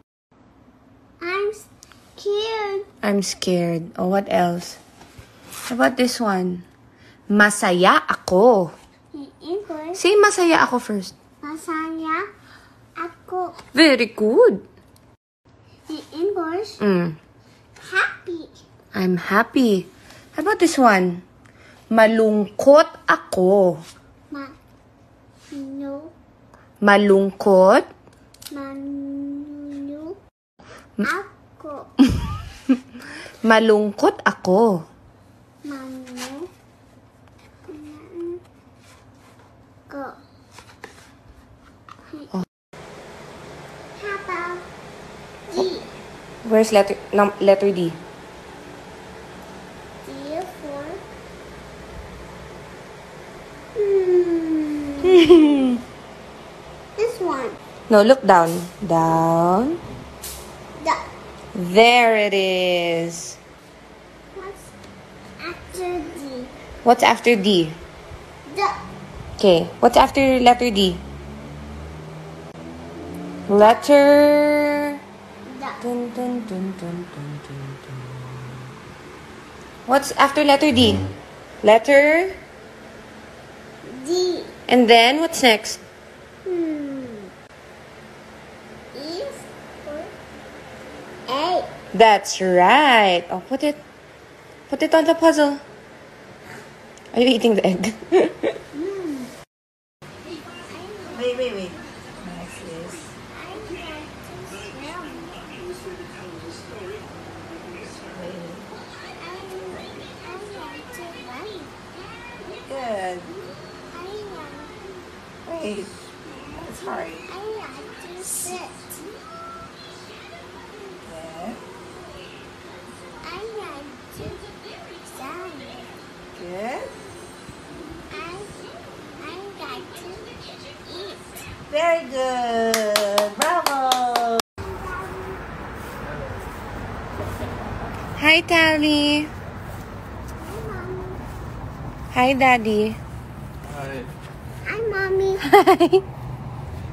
I'm scared. I'm scared. Oh, what else? How about this one? Masaya ako. In English, Say masaya ako first. masaya ako. Very good. In English, Mm. happy. I'm happy. How about this one? Malungkot ako. Ma, no, Malungkot? manu, ako. Malungkot ako. Manu, go. How about D? Where's letter num, letter D? D for hmm. this one. No, look down. Down. The There it is. what's after D? What's after D? The Okay, what's after letter D? Letter. the Dun, dun, dun, dun, dun, dun, dun. What's after letter D? Letter. D. And then what's next? Hmm. Is for A. That's right. Oh, put it. Put it on the puzzle. Are you eating the egg? Wait, wait, wait. Next is I like to swim. wait. I, I like to run. Good. I like, Wait. That's hard. I like to sit. Good. I like to stand. Good. I, I like to eat. Very good. Bravo. Hi, Tally. Hi, Daddy. Hi. 妈咪。